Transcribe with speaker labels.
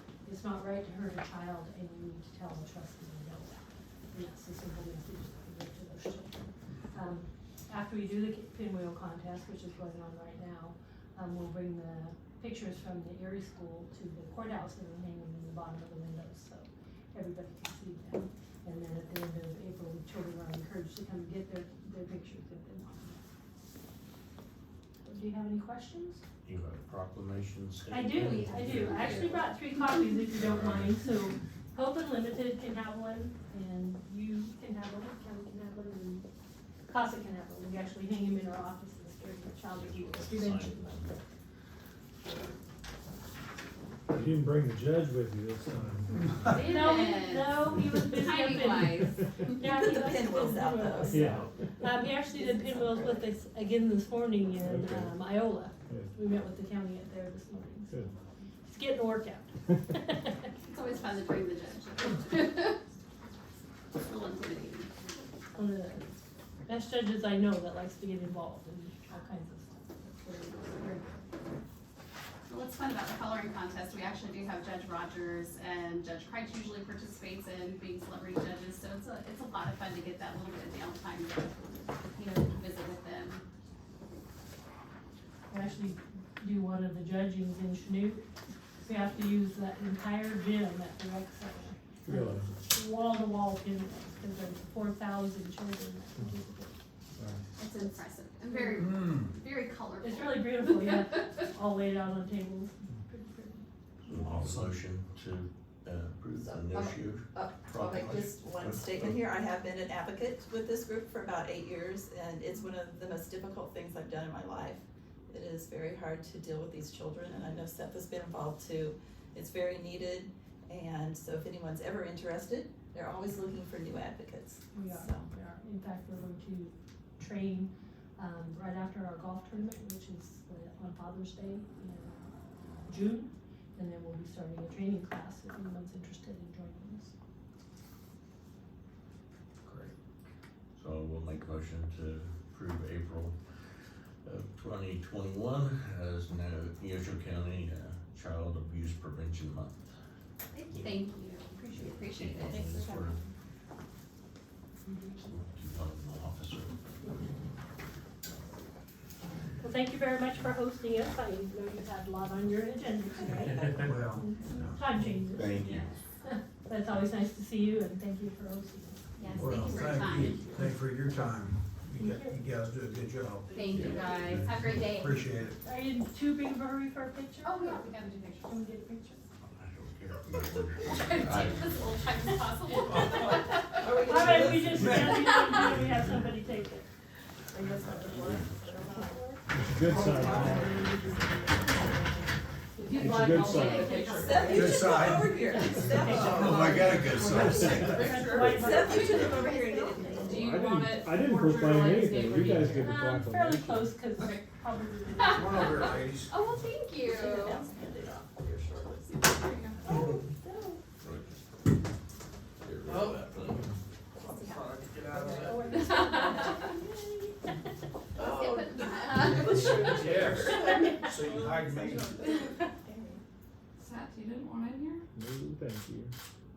Speaker 1: it's not right to hurt a child, and you need to tell the trustee you know that. And that's the simple message that we give to those children. Um, after we do the pinwheel contest, which is going on right now, um, we'll bring the pictures from the Erie School to the courthouse and hang them in the bottom of the windows, so everybody can see them. And then at the end of April, the children are encouraged to come get their, their pictures if they want. Do you have any questions?
Speaker 2: You have a proclamation
Speaker 1: I
Speaker 2: statement?
Speaker 1: do, I do. I actually brought three copies if you don't mind, so Hope Unlimited can have one, and you can have one, Kelly can have one, and Casa can have one. We actually hang them in our offices during the child abuse prevention. month.
Speaker 3: You didn't bring the judge with you this time.
Speaker 1: No, we- no, he was busy up
Speaker 4: Timing
Speaker 1: in.
Speaker 4: wise.
Speaker 1: Yeah, he
Speaker 5: The
Speaker 1: was
Speaker 5: pinwheels
Speaker 1: busy
Speaker 5: out
Speaker 1: doing
Speaker 5: though.
Speaker 1: it.
Speaker 3: Yeah.
Speaker 1: Um, he actually did pinwheels with us again this morning in,
Speaker 3: Okay.
Speaker 1: um, Iola.
Speaker 3: Good.
Speaker 1: We met with the county out there this morning, so
Speaker 3: Good.
Speaker 1: it's getting a workout.
Speaker 4: It's always fun to bring the judge. It's a little intimidating.
Speaker 1: one of the best judges I know that likes to get involved in all kinds of stuff. That's really good.
Speaker 4: Well, What's fun about the coloring contest, we actually do have Judge Rogers and Judge Kreitz usually participates in being celebrity judges, so it's a, it's a lot of fun to get that little bit of downtime to, you know, visit with them.
Speaker 1: We actually do one of the judgings in Chanute. We have to use that entire gym at the rec center,
Speaker 3: Really?
Speaker 1: wall to wall pinwheels, because there's four thousand children that participate.
Speaker 4: It's impressive and very, very colorful.
Speaker 1: It's really beautiful, yeah, all laid out on tables. Pretty, pretty.
Speaker 2: I'll motion to uh, approve the no shoot.
Speaker 5: Uh, I'll make just one statement here. I have been an advocate with this group for about eight years, and it's one of the most difficult things I've done in my life. It is very hard to deal with these children, and I know Seth has been involved too. It's very needed, and so if anyone's ever interested, they're always looking for new advocates.
Speaker 1: We are,
Speaker 5: So.
Speaker 1: we are. In fact, we're going to train, um, right after our golf tournament, which is uh, on Father's Day in uh, June. And then we'll be starting a training class if anyone's interested in joining us.
Speaker 2: Great. So we'll make a motion to approve April of twenty twenty-one as no Neosho County uh, Child Abuse Prevention Month.
Speaker 4: Thank you. Thank you. Appreciate, appreciate it.
Speaker 5: Thanks for
Speaker 2: That's
Speaker 5: coming.
Speaker 2: where- Keep on the officer.
Speaker 1: Well, thank you very much for hosting us. I know you've had a lot on your agenda today.
Speaker 6: Well,
Speaker 1: Time changes.
Speaker 2: Thank you.
Speaker 1: But it's always nice to see you and thank you for hosting us.
Speaker 4: Yes, thank
Speaker 6: well,
Speaker 4: you for your
Speaker 6: thank you,
Speaker 4: time.
Speaker 6: thank you for your time. You got- you guys do a good job.
Speaker 4: Thank you guys. Have a great day.
Speaker 6: Appreciate it.
Speaker 1: Are you in too big of a hurry for a picture?
Speaker 4: Oh, yeah, we gotta do pictures.
Speaker 1: Can we get a picture?
Speaker 2: I don't care if you order it. I-
Speaker 4: Take this little time as possible.
Speaker 5: Are we
Speaker 1: All
Speaker 5: gonna do
Speaker 1: right, we
Speaker 5: this?
Speaker 1: just, we have we have somebody take it.
Speaker 5: Are you guys not gonna do it?
Speaker 3: Good side.
Speaker 4: If you'd
Speaker 3: It's a
Speaker 4: like,
Speaker 3: good
Speaker 4: I'll
Speaker 3: sign.
Speaker 4: take a picture.
Speaker 5: Seth, you
Speaker 6: Good
Speaker 5: should come
Speaker 6: side.
Speaker 5: over here.
Speaker 6: Oh,
Speaker 5: Seth,
Speaker 6: I got a good side.
Speaker 5: Seth, you should come over here and get it.
Speaker 4: Do
Speaker 3: I
Speaker 4: you
Speaker 3: didn't-
Speaker 4: want it?
Speaker 3: I didn't
Speaker 4: portrait or
Speaker 3: proclaim
Speaker 4: landscape
Speaker 3: anything.
Speaker 4: or
Speaker 3: You guys
Speaker 4: nature?
Speaker 3: did.
Speaker 1: Um, fairly close, cause
Speaker 4: Okay.
Speaker 1: probably.
Speaker 6: One over, ladies.
Speaker 4: Oh, well, thank you.
Speaker 2: Get rid
Speaker 1: Oh.
Speaker 2: of that thing.
Speaker 6: Yes. So you hide me.
Speaker 7: Seth, you didn't want in here?
Speaker 3: No, thank you.